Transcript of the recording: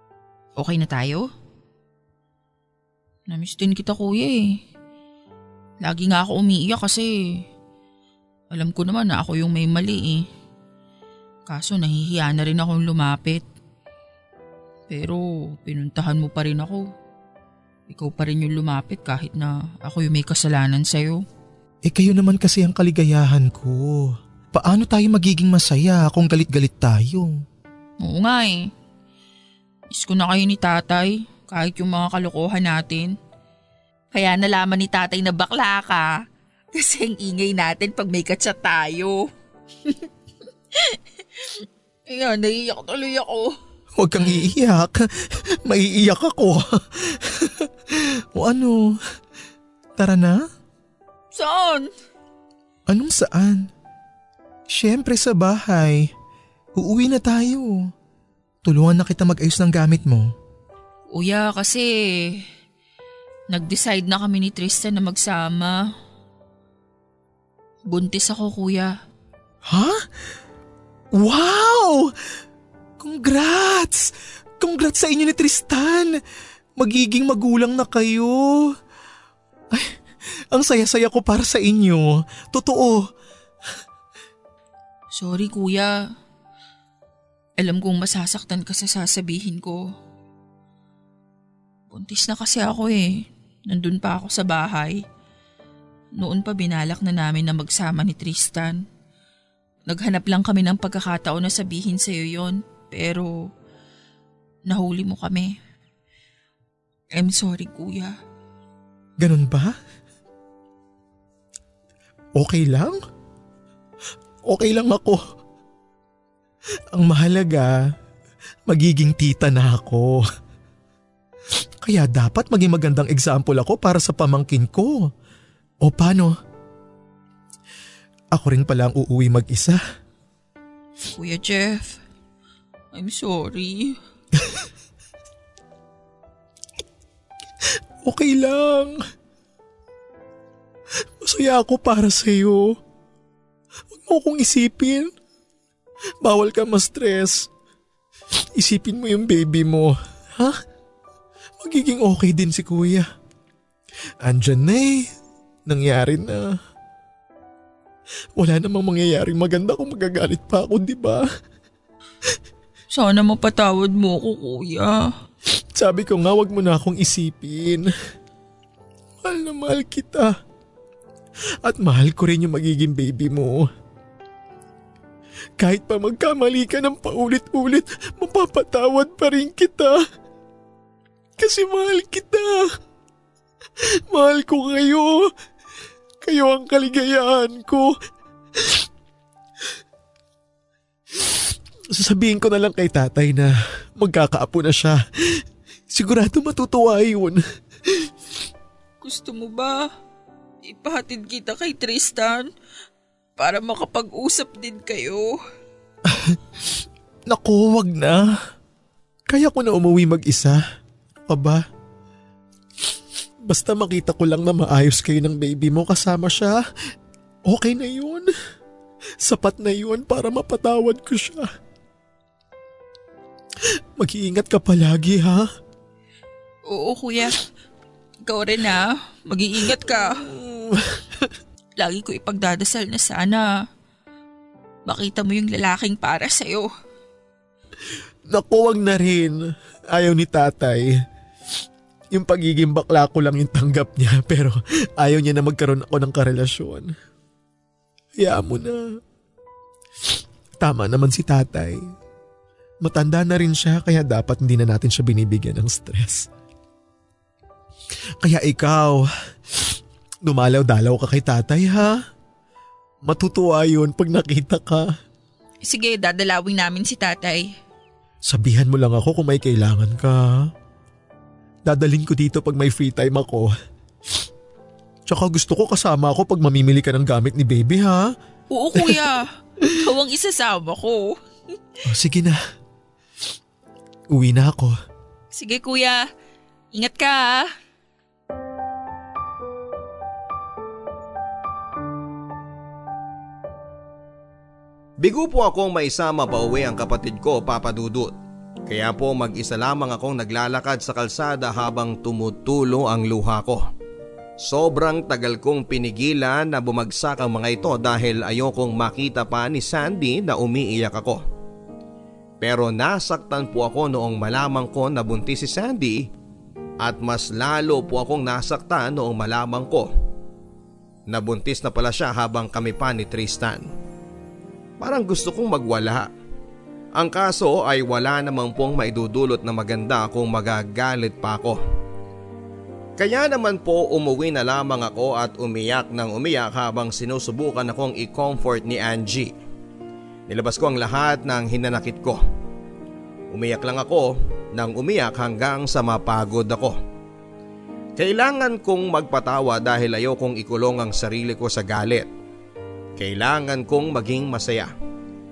okay na tayo? Namiss din kita kuya eh. Lagi nga ako umiiyak kasi alam ko naman na ako yung may mali eh. Kaso nahihiya na rin akong lumapit. Pero pinuntahan mo pa rin ako. Ikaw pa rin yung lumapit kahit na ako yung may kasalanan sa'yo. Eh kayo naman kasi ang kaligayahan ko. Paano tayo magiging masaya kung galit-galit tayo? Oo nga eh. Miss ko na kayo ni tatay kahit yung mga kalokohan natin. Kaya nalaman ni tatay na bakla ka. Kasi ang ingay natin pag may kachat tayo. Ayan, naiiyak tuloy ako. Huwag kang iiyak. Maiiyak ako. o ano? Tara na? Saan? Anong saan? Siyempre sa bahay. Uuwi na tayo. Tulungan na kita mag-ayos ng gamit mo. Uya, kasi nag-decide na kami ni Tristan na magsama. Buntis ako, kuya. Ha? Wow! Congrats! Congrats sa inyo ni Tristan! Magiging magulang na kayo. Ay, ang saya-saya ko para sa inyo. Totoo. Sorry, kuya. Alam kong masasaktan ka sa sasabihin ko. Buntis na kasi ako eh. Nandun pa ako sa bahay. Noon pa binalak na namin na magsama ni Tristan. Naghanap lang kami ng pagkakataon na sabihin sa'yo yon pero nahuli mo kami. I'm sorry kuya. Ganun ba? Okay lang? Okay lang ako. Ang mahalaga, Magiging tita na ako. Kaya dapat maging magandang example ako para sa pamangkin ko. O paano? Ako rin pala ang uuwi mag-isa. Kuya Jeff, I'm sorry. okay lang. Masaya ako para sa iyo. Huwag mo akong isipin. Bawal ka ma-stress. Isipin mo yung baby mo. Ha? Magiging okay din si kuya. Andyan na eh. Nangyari na. Wala namang mangyayaring maganda kung magagalit pa ako, di ba? Sana mapatawad mo ako, kuya. Sabi ko nga, wag mo na akong isipin. Mahal na mahal kita. At mahal ko rin yung magiging baby mo. Kahit pa magkamali ka ng paulit-ulit, mapapatawad pa rin kita. Kasi mahal kita. Mahal ko kayo. Kayo ang kaligayahan ko. Sasabihin ko na lang kay tatay na magkakaapo na siya. Sigurado matutuwa yun. Gusto mo ba ipahatid kita kay Tristan para makapag-usap din kayo? Naku, wag na. Kaya ko na umuwi mag-isa. Aba, basta makita ko lang na maayos kayo ng baby mo kasama siya, okay na yun. Sapat na yun para mapatawad ko siya. Mag-iingat ka palagi ha. Oo kuya. Ikaw rin ha. Mag-iingat ka. Lagi ko ipagdadasal na sana makita mo yung lalaking para sa'yo. Naku, wag na rin. Ayaw ni tatay. Yung pagiging bakla ko lang yung tanggap niya pero ayaw niya na magkaroon ako ng karelasyon. Hayaan mo na. Tama naman si tatay. Matanda na rin siya kaya dapat hindi na natin siya binibigyan ng stress. Kaya ikaw, dumalaw-dalaw ka kay tatay ha? Matutuwa yun pag nakita ka. Sige, dadalawin namin si tatay. Sabihan mo lang ako kung may kailangan ka. Dadalhin ko dito pag may free time ako. Tsaka gusto ko kasama ako pag mamimili ka ng gamit ni baby ha? Oo kuya, ikaw ang isasama ko. Oh, sige na. Uwi na ako. Sige kuya, ingat ka ha. Bigo po akong maisama pa uwi ang kapatid ko, Papa Dudut. Kaya po mag-isa lamang akong naglalakad sa kalsada habang tumutulo ang luha ko. Sobrang tagal kong pinigilan na bumagsak ang mga ito dahil ayokong makita pa ni Sandy na umiiyak ako. Pero nasaktan po ako noong malaman ko na buntis si Sandy at mas lalo po akong nasaktan noong malaman ko na buntis na pala siya habang kami pa ni Tristan. Parang gusto kong magwala. Ang kaso ay wala namang pong maidudulot na maganda kung magagalit pa ako. Kaya naman po umuwi na lamang ako at umiyak ng umiyak habang sinusubukan akong i-comfort ni Angie. Nilabas ko ang lahat ng hinanakit ko. Umiyak lang ako nang umiyak hanggang sa mapagod ako. Kailangan kong magpatawa dahil ayokong ikulong ang sarili ko sa galit. Kailangan kong maging masaya.